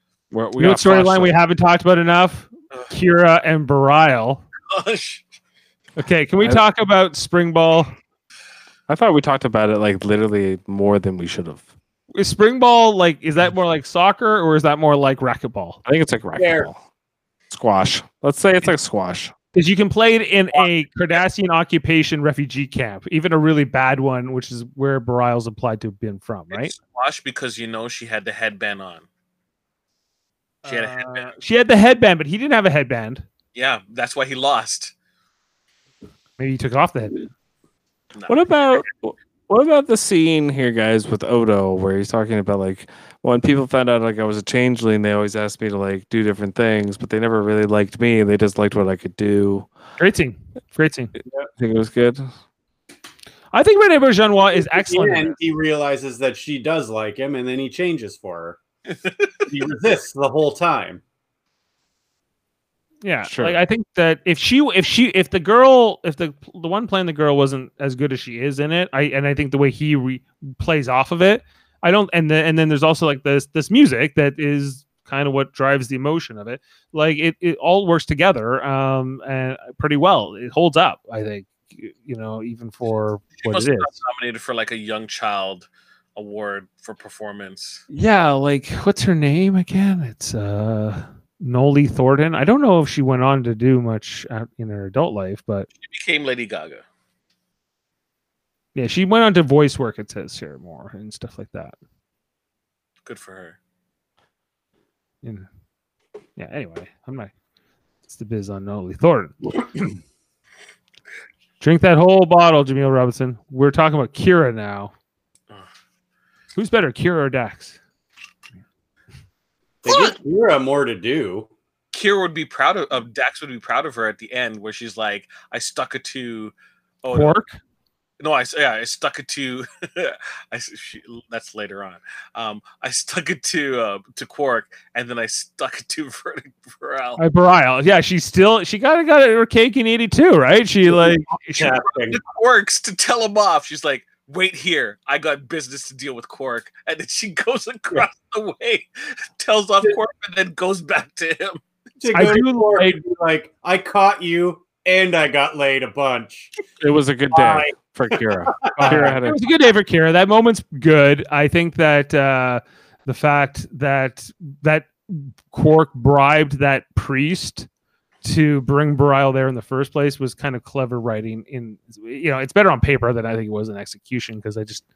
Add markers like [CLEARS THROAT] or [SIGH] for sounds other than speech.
We're, We you know what storyline we haven't talked about enough? Ugh. Kira and Bareil. Gosh. Okay, can we I- talk about Spring Ball? I thought we talked about it like literally more than we should have. Is Spring Ball like is that more like soccer or is that more like racquetball? I think it's like Fair. racquetball, squash. Let's say it's like squash. Because you can play it in a Cardassian occupation refugee camp, even a really bad one, which is where Bareil's implied to have been from, right? It's squash because you know she had the headband on. She had a headband. Uh, she had the headband, but he didn't have a headband. Yeah, that's why he lost. Maybe he took off the headband. No. What about what about the scene here, guys, with Odo, where he's talking about like when people found out like I was a changeling, they always asked me to like do different things, but they never really liked me. They just liked what I could do. Great scene. Great scene. I think it was good. I think Rene Auberjonois is excellent. in And it. he realizes that she does like him, and then he changes for her. he resists the whole time. Yeah, Sure. like I think that if she, if she, if the girl, if the the one playing the girl wasn't as good as she is in it, I and I think the way he re- plays off of it, I don't. And then and then there's also like this this music that is kind of what drives the emotion of it. Like it, it all works together, um, and pretty well. It holds up, I think. You know, even for She what must it have is. got nominated for like a young child award for performance. Yeah, like what's her name again? It's uh Noley Thornton. I don't know if she went on to do much in her adult life, but She became Lady Gaga. yeah, she went on to voice work. It says here more and stuff like that. Good for her. And yeah, anyway, I'm not. It's the biz on Noley Thornton. [CLEARS THROAT] Drink that whole bottle, Jameel Robinson. We're talking about Kira now. Who's better, Kira or Dax? They give Kira more to do. Kira would be proud of, of Dax would be proud of her at the end where she's like, I stuck it to oh no, Quark? no I s- yeah I stuck it to [LAUGHS] I s- she, that's later on um I stuck it to uh, to Quark and then I stuck it to [LAUGHS] Vedek Bareil. Uh, Bareil. Yeah, she still she got got her cake in '82, right? She like she, Casting. the Quarks to tell him off. She's like, wait here, I got business to deal with Quark, [LAUGHS] and then she goes across the way, tells off Quark, and then goes back to him. To I do Quark like- like, I caught you and I got laid a bunch. It was a good day Bye. for Kira. [LAUGHS] Kira had it was a good day for Kira. That moment's good. I think that uh, the fact that that Quark bribed that priest to bring Bareil there in the first place was kind of clever writing. In you know, it's better on paper than I think it was in execution because I just